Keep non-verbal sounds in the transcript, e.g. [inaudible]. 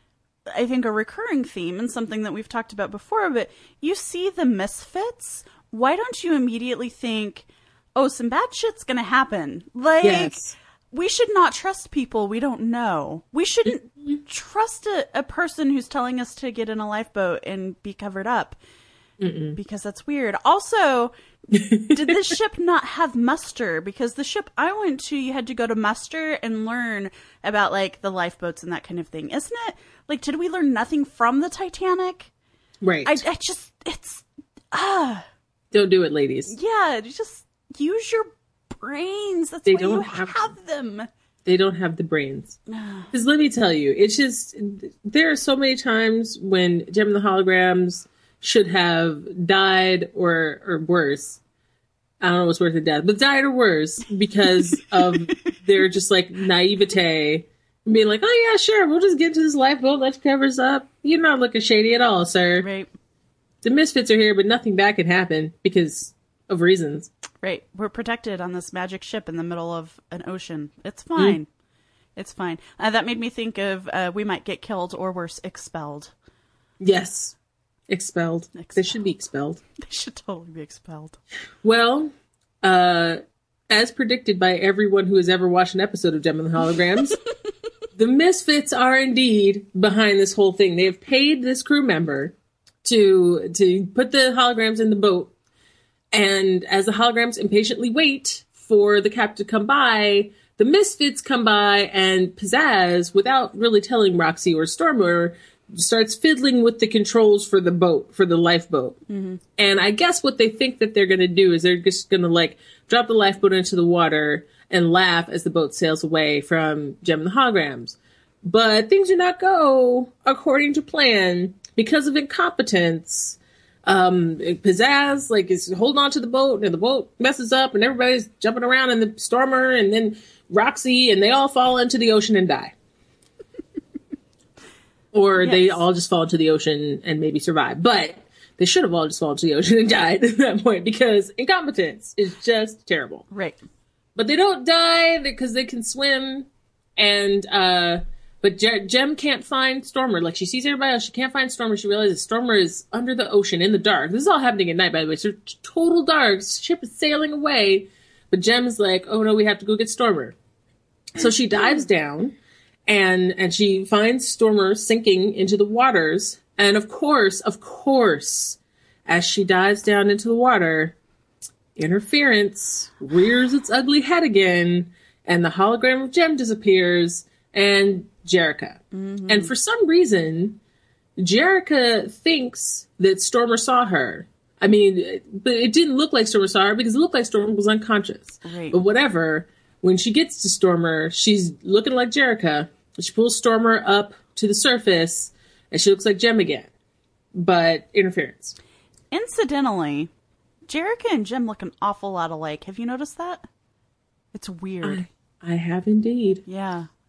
I think, a recurring theme and something that we've talked about before, but you see the misfits. Why don't you immediately think, oh, some bad shit's going to happen? Like, Yes. we should not trust people we don't know. We shouldn't trust a, a person who's telling us to get in a lifeboat and be covered up. Because that's weird. Also, did this ship not have muster? Because the ship I went to, you had to go to muster and learn about like the lifeboats and that kind of thing, isn't it? Like, did we learn nothing from the Titanic? right. I, I just, it's, ah, Don't do it, ladies. yeah, just use your brains. That's They why you don't have have them. They don't have the brains. [sighs] Because let me tell you, it's just there are so many times when Jem and the Holograms should have died or or worse. I don't know what's worse than death, but died or worse because [laughs] of their just like naivete, and being like, "Oh yeah, sure, we'll just get into this lifeboat, let covers up. You're not looking shady at all, sir. Right, The misfits are here, but nothing bad can happen because of reasons." right. We're protected on this magic ship in the middle of an ocean. It's fine. It's fine. Uh, that made me think of uh, we might get killed or worse, expelled. Yes, expelled. They should be expelled. [laughs] They should totally be expelled. Well, uh, as predicted by everyone who has ever watched an episode of Jem and the Holograms, [laughs] the Misfits are indeed behind this whole thing. They have paid this crew member to to put the holograms in the boat, and as the holograms impatiently wait for the captain to come by, the Misfits come by, and Pizzazz, without really telling Roxy or Stormer, starts fiddling with the controls for the boat, for the lifeboat. And I guess what they think that they're going to do is they're just going to like drop the lifeboat into the water and laugh as the boat sails away from Jem and the Holograms. But things do not go according to plan because of incompetence. Um, Pizzazz like is holding on to the boat and the boat messes up and everybody's jumping around in the stormer and then Roxy and they all fall into the ocean and die. Or they all just fall into the ocean and maybe survive. But they should have all just fallen into the ocean and [laughs] died at that point because incompetence is just terrible. Right. But they don't die because they can swim. And, uh, but Je- Jem can't find Stormer. Like she sees everybody else, she can't find Stormer. She realizes Stormer is under the ocean in the dark. This is all happening at night, by the way. So total dark. Ship is sailing away. But Jem is like, oh no, we have to go get Stormer. So she dives down and and she finds Stormer sinking into the waters. And of course, of course, as she dives down into the water, interference rears its ugly head again, and the hologram of Jem disappears, and Jerrica. Mm-hmm. And for some reason, Jerrica thinks that Stormer saw her. I mean, but it didn't look like Stormer saw her because it looked like Stormer was unconscious. Right. But whatever. When she gets to Stormer, she's looking like Jerrica. She pulls Stormer up to the surface, and she looks like Jem again. But interference. Incidentally, Jerrica and Jem look an awful lot alike. Have you noticed that? It's weird. I, I have indeed. yeah.